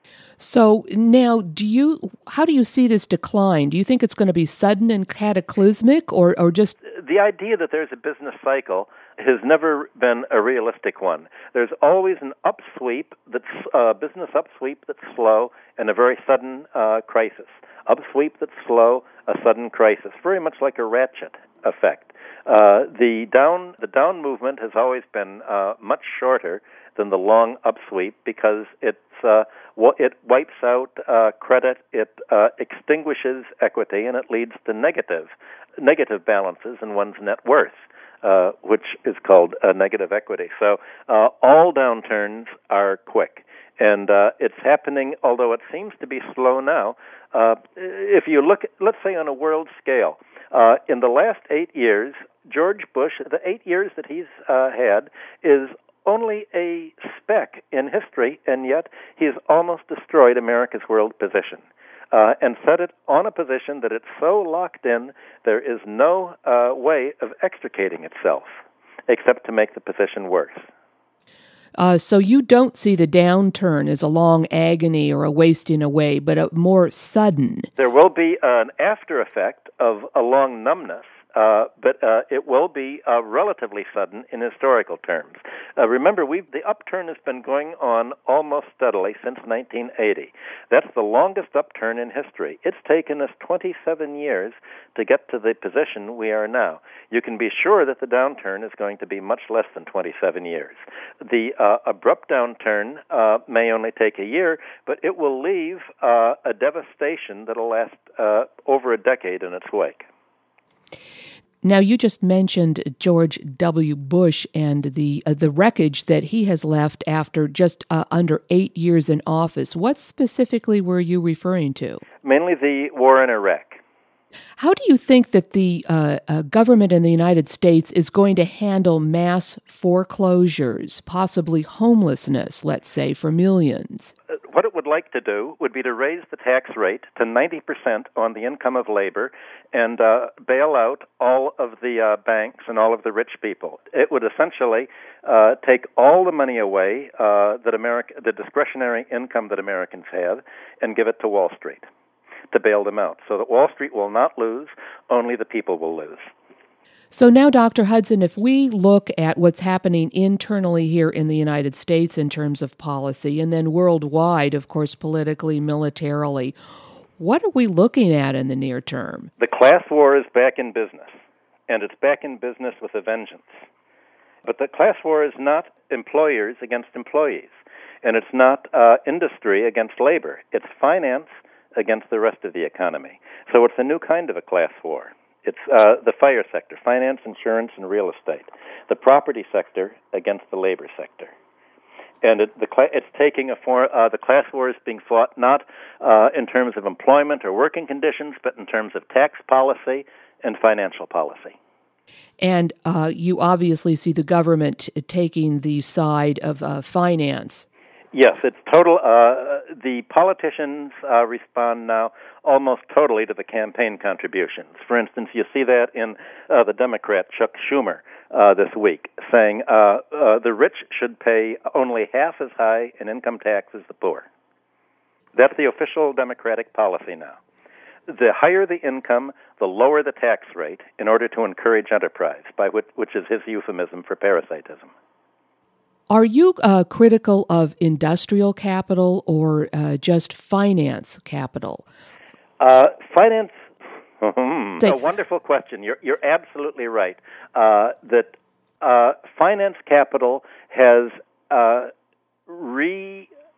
So now, do you? How do you see this decline? Do you think it's going to be sudden and cataclysmic, or or just the idea that there's a business cycle has never been a realistic one. There's always an upsweep that's uh, business upsweep that's slow and a very sudden uh, crisis. Upsweep that's slow, a sudden crisis, very much like a ratchet effect. Uh, the down the down movement has always been uh, much shorter than the long upsweep because it's uh, it wipes out uh, credit, it uh, extinguishes equity, and it leads to negative negative balances in one's net worth. Uh, which is called negative equity. So uh, all downturns are quick, and uh, it's happening. Although it seems to be slow now, uh, if you look, let's say on a world scale, uh, in the last eight years, George Bush, the eight years that he's had, is only a speck in history, and yet he's almost destroyed America's world position uh, and set it on a position that it's so locked in there is no uh, way of extricating itself except to make the position worse. Uh, so you don't see the downturn as a long agony or a wasting away, but a more sudden. There will be an after effect of a long numbness uh, but uh, it will be uh, relatively sudden in historical terms. Uh, remember, we the upturn has been going on almost steadily since 1980. That's the longest upturn in history. It's taken us 27 years to get to the position we are now. You can be sure that the downturn is going to be much less than 27 years. The uh, abrupt downturn uh, may only take a year, but it will leave a devastation that'll last over a decade in its wake. Now, you just mentioned George W. Bush and the uh, the wreckage that he has left after just uh, under eight years in office. What specifically were you referring to? Mainly the war in Iraq. How do you think that the uh, uh, government in the United States is going to handle mass foreclosures, possibly homelessness, let's say, for millions? Would like to do would be to raise the tax rate to 90% on the income of labor and uh, bail out all of the uh, banks and all of the rich people. It would essentially uh, take all the money away uh, that America, the discretionary income that Americans have, and give it to Wall Street to bail them out so that Wall Street will not lose, only the people will lose. So now, Dr. Hudson, if we look at what's happening internally here in the United States in terms of policy, and then worldwide, of course, politically, militarily, what are we looking at in the near term? The class war is back in business, and it's back in business with a vengeance. But the class war is not employers against employees, and it's not uh, industry against labor. It's finance against the rest of the economy. So it's a new kind of a class war. It's uh, the fire sector, finance, insurance, and real estate. The property sector against the labor sector. And it, the, it's taking a form. Uh, the class war is being fought not uh, in terms of employment or working conditions, but in terms of tax policy and financial policy. And uh, you obviously see the government taking the side of uh, finance Yes, it's total. Uh, the politicians uh, respond now almost totally to the campaign contributions. For instance, you see that in uh, the Democrat Chuck Schumer uh, this week saying uh, uh, the rich should pay only half as high in income tax as the poor. That's the official Democratic policy now. The higher the income, the lower the tax rate in order to encourage enterprise, by which, which is his euphemism for parasitism. Are you uh, critical of industrial capital or uh, just finance capital? Uh, finance. a wonderful question. You're you're absolutely right. Uh, that uh, finance capital has uh, re